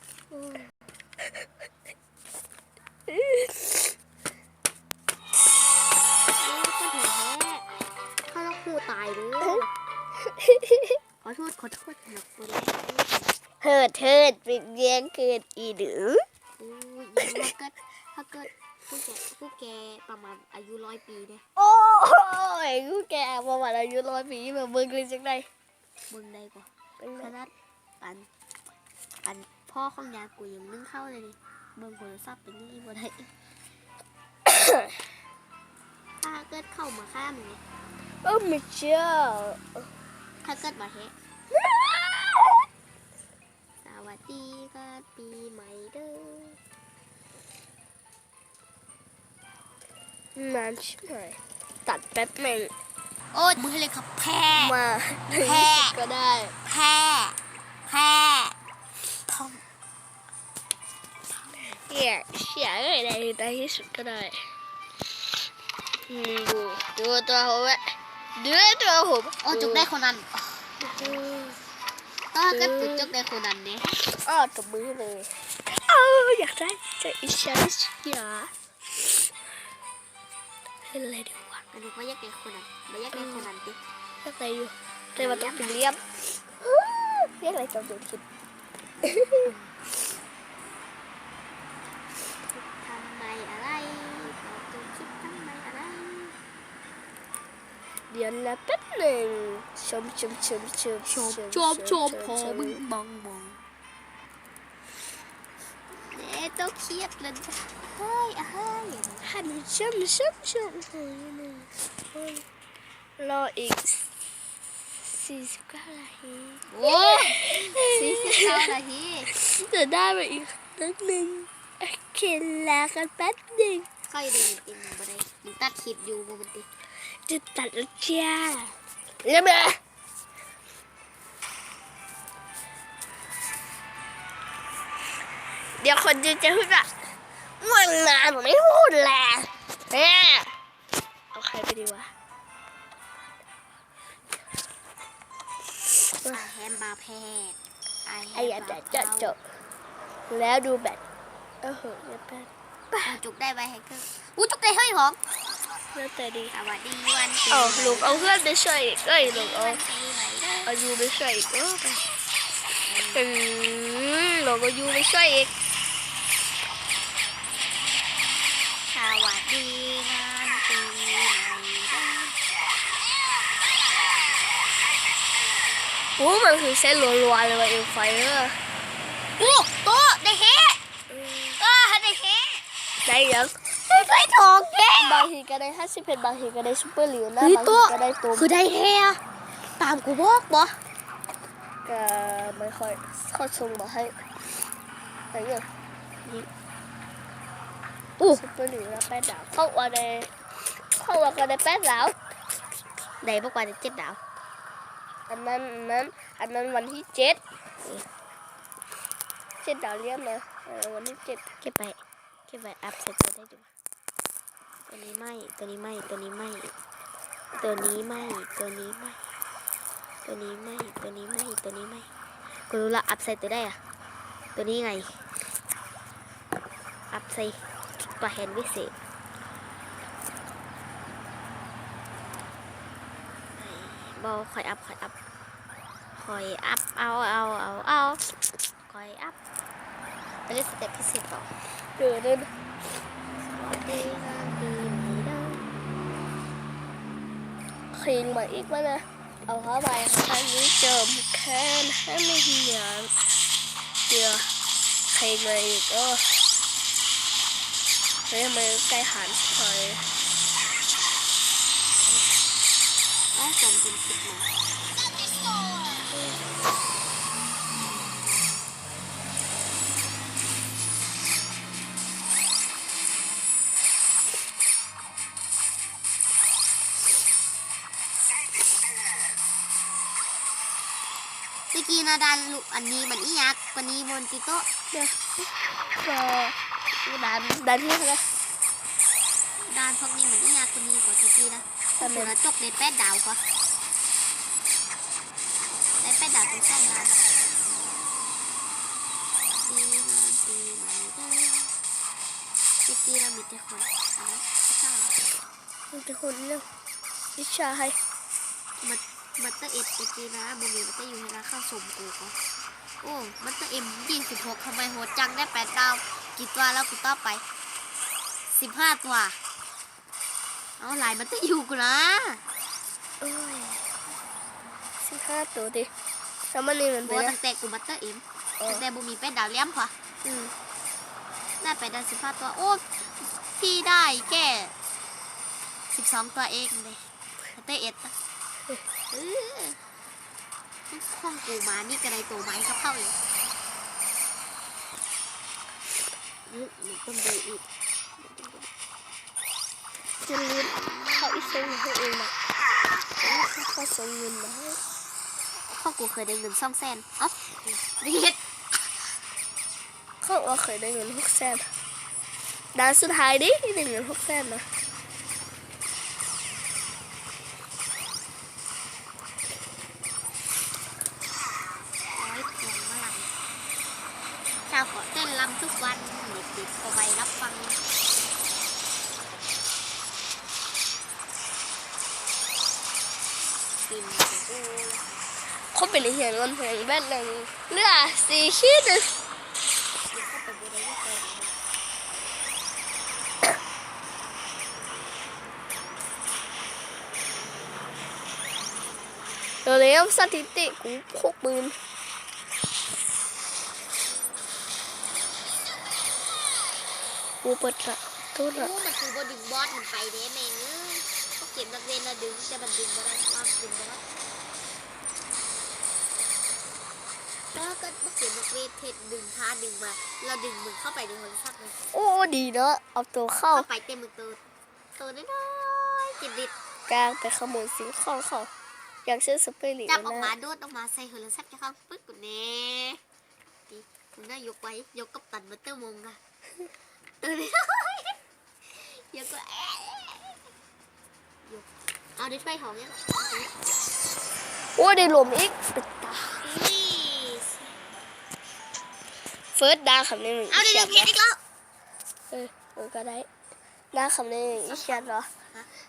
เขาต้องคู่ตายเลยขอโทษขอโทษหนักตัวเลยเฮิดเฮิดเป็นเลี้ยงเกิดอีดืออู้ยถ้าเกิดถ้าเกิดผู้แกผู้แกประมาณอายุร้อยปีเนี่ยโอ้ ยกูแกประมาณอายุร้อยปีแบบเบิ่งเลยจังไดเบิ่งได้กว่าเป็นขไงนาดอันอันพ่อของยากูยังนึ่งเข้าเลยนี่เบิ่งโทรศัพท์เป็นนี่บ่ได้ถ้าเกิดเข้ามาข้ามนี่โอ้ไม่เชื่อถ้าเกิดมาแฮะสวัสดีกันปีใหม่เด้อนานชิบหาย ตัดแป๊บหนึ่งโอ้ยมือเลยครับแพ้มาในแพ้ที่สุดก็ได้ แพ้แพ้ทอมเนี่ยเสียเลยในในที่สุดก็ได้อืมดูดูตัวผมอะดูตัวผมโอ้จุกได้คนนั้นก็ก็จุกจุกได้คนนั้นเนี่ยอ้อตบมือเลยเอ้าอยากได้จะอิจฉาสิยาเล่นอะไรดีวะ อันนี้ไม่อยากได้คนนั้นไม่อยากได้คนนั้นดิเล่นอะไรอยู่แต่ว่าต้องเป็นเลี้ยมเรียกอะไรจำเป็นคิดทำไมอะไรบอกจงคิดทำไมอะไร เดี๋ยวนะแป๊บหนึ่งชมชมชมชมชมชมชมพอมึงมองมองเอ๊ะ ต้องเครียดเลยจ้ะเฮ้ยเฮ้ยหันชมชมชมโอ้ยนี่โอ้ยรออีกสี่สิบเก้านาทีโอ้สี่สิบเก้านาทีจะได้มาอีกนิดนึงโอเคลากันแป๊บหนึ่งค่อยได้ยินติมบ่ได้มึงตัดคลิปอยู่บ่มันติจะตัดแล้วจ้าเรียบร้อย เดี๋ยวคนจะจะพูดว่าง่วงนานผมไม่พูดแหละแม่เอาใครไปดีวะแฮมบาแพทไอไอ้ยาจะจะจบแล้วดูแบตโอ้โหเดี๋ยวแป๊บจุกได้ไว้ให้คืออู้จุกได้เฮ้ยหอมแล้วแต่ดีสวัสดีวันปีเอาลูกเอาเพื่อนไปช่วยอีกเอ้ยลูกเอาวันปีใหม่เด้อเอายูไปช่วยอีกเออไปอืมลูกเอายูไปช่วยอีก อ้มันคือเส้นรัวๆเลยว่ะเอวไฟเอออู้โต๊ะได้แฮะเออได้แฮะได้ยังได้ทองแกบางทีก็ได้ห้าสิบเพชรบางทีก็ได้ซุปเปอร์เหลียวนะเฮ้ยบางตัวทีก็ได้ตัวคือได้แฮะตามกูบอกบ่ก็ไม่ค่อยเขาส่งมาให้อะไรเงี้ยอู้ซุปเปอร์เหลียวนะแปดดาวเข้าว่าได้เข้าว่าก็ได้แปดดาวได้บอกว่าได้เจ็ดดาว อันนั้นอันนั้น อันนั้นวันที่เจ็ดเจ็ดดาวเลี้ยงเออวันที่เจ็ดเก็บไปเก็บไปอัพเสร็จจะได้ดูตัวนี้ไม่ตัวนี้ไม่ตัวนี้ไม่ตัวนี้ไม่ตัวนี้ไม่ตัวนี้ไม่ตัวนี้ไม่ตัวนี้ไม่กูรู้ละอัพใส่ตัวได้อะตัวนี้ไง อัพใส่ตัวแฮนวิเศษ บอคอยอัพคอยอัพคอยอัพเอาเอาเอาเอาคอยอัพไปเล่นสเต็ปพิเศษต่อเดือดเลยสวัสดีครับปีใหม่เด้อคิงมาอีกแล้วนะเอาเข้าไปครั้งนี้เจิมแค้นให้ไม่เหี่ยนเดี๋ยวคิงมาอีกเออเฮ้ยทำไมใกล้หันคอย อ้าวจำเป็นคิดมาเมื่อกี้นะดันลูกอันนี้มันอียักษ์วันนี้บนติโต๊ะเดี๋ยวก็ดันดันที่อะไรด้านพวกนี้มันอียักษ์วันนี้กว่าตะกี้นะ ทำไมกระจกในแปดดาวกว่าเป็นซ่อมร้านปีงานปีใหม่เด้อปีปีเรามีแต่คนอะไรซ่ามันจะคนเรื่องวิชาให้มันมันตะเอ็ดปีปีนะมันมีมันตะอยู่ในร้านข้าวสมกูก็โอ้มันตะเอ็มยี่สิบหกทำไมโหดจังได้แปดดาวกี่ตัวแล้วกูต่อไปสิบห้าตัว เอาหลายมันตะอยู่กูนะเอ้ยสิบห้าตัวดิแล้วมันนี่มันบเป็นออะตั้งแต่กูมัตเตอร์เอ็มเออตั้งแต่บูมีเป็ดดาวเลี้ยมพออืมได้ไปได้สิบห้าตัวโอ้พี่ได้แค่สิบสองตัวเองเลยมัตเตอร์เอ็ดอะเออห้องกูมานี่กระไรตัวไม้ก็เข้าเลยเฮ้ยมันต้องดูอีก จะลืมเขาอีกเซนให้เองนะเขาเขาส่งเงินมาให้ห้องกูเคยได้เงินซ่องแสนเอ้าเด็ดเขาเอาเคยได้เงินหกแสนด่านสุดท้ายดิได้เงินหกแสนนะร้อยเพียงเมื่อไหร่เช้าขอเต้นรำทุกวันเด็กๆก็ไปรับฟัง กินกับกู เขาเป็นเหียนเงินแพงแบตหนึ่งเลือสี่ขีดหนึ่งเดี๋ยวก็ไปบูได้ยังไงเดี๋ยวเลี้ยวสถิติกูหกหมื่นกูเปิดละทุนละมันคือบอดึงบอสมันไปเด้แม่งเอ้ยเขาเก็บนักเรียนละดึงแต่มันดึงบ่ได้ความดึงบ่ได้ แล้วก็มาเก็บนักเรียนเทศดึงพาดึงมา เราดึงมึงเข้าไปในโทรศัพท์เลยโอ้ดีเนาะเอาตัวเข้าเข้าไปเต็มมือตัวตัวน้อยๆจิบดิดกลางไปขโมยสิ่งของเขาอยากซื้อสเปรย์ลิจับออกมานะโดดออกมาใส่โทรศัพท์จะเข้าปึ๊กกูเน่ดีคุณน่ายกไว้ยกกับตันมาเตอร์มงอะตัวนี้ยกก็แอะยกเอาดิไปหอมยังโอ้ได้ลมอีกเป็นตา ฟิร์สดาคำนี้หนึ่งเอาดิเขียเดี๋ยนวเพชรอีกแล้วเออเออก็ได้ดาคำนี้หนึ่งอีเขียนเหรอ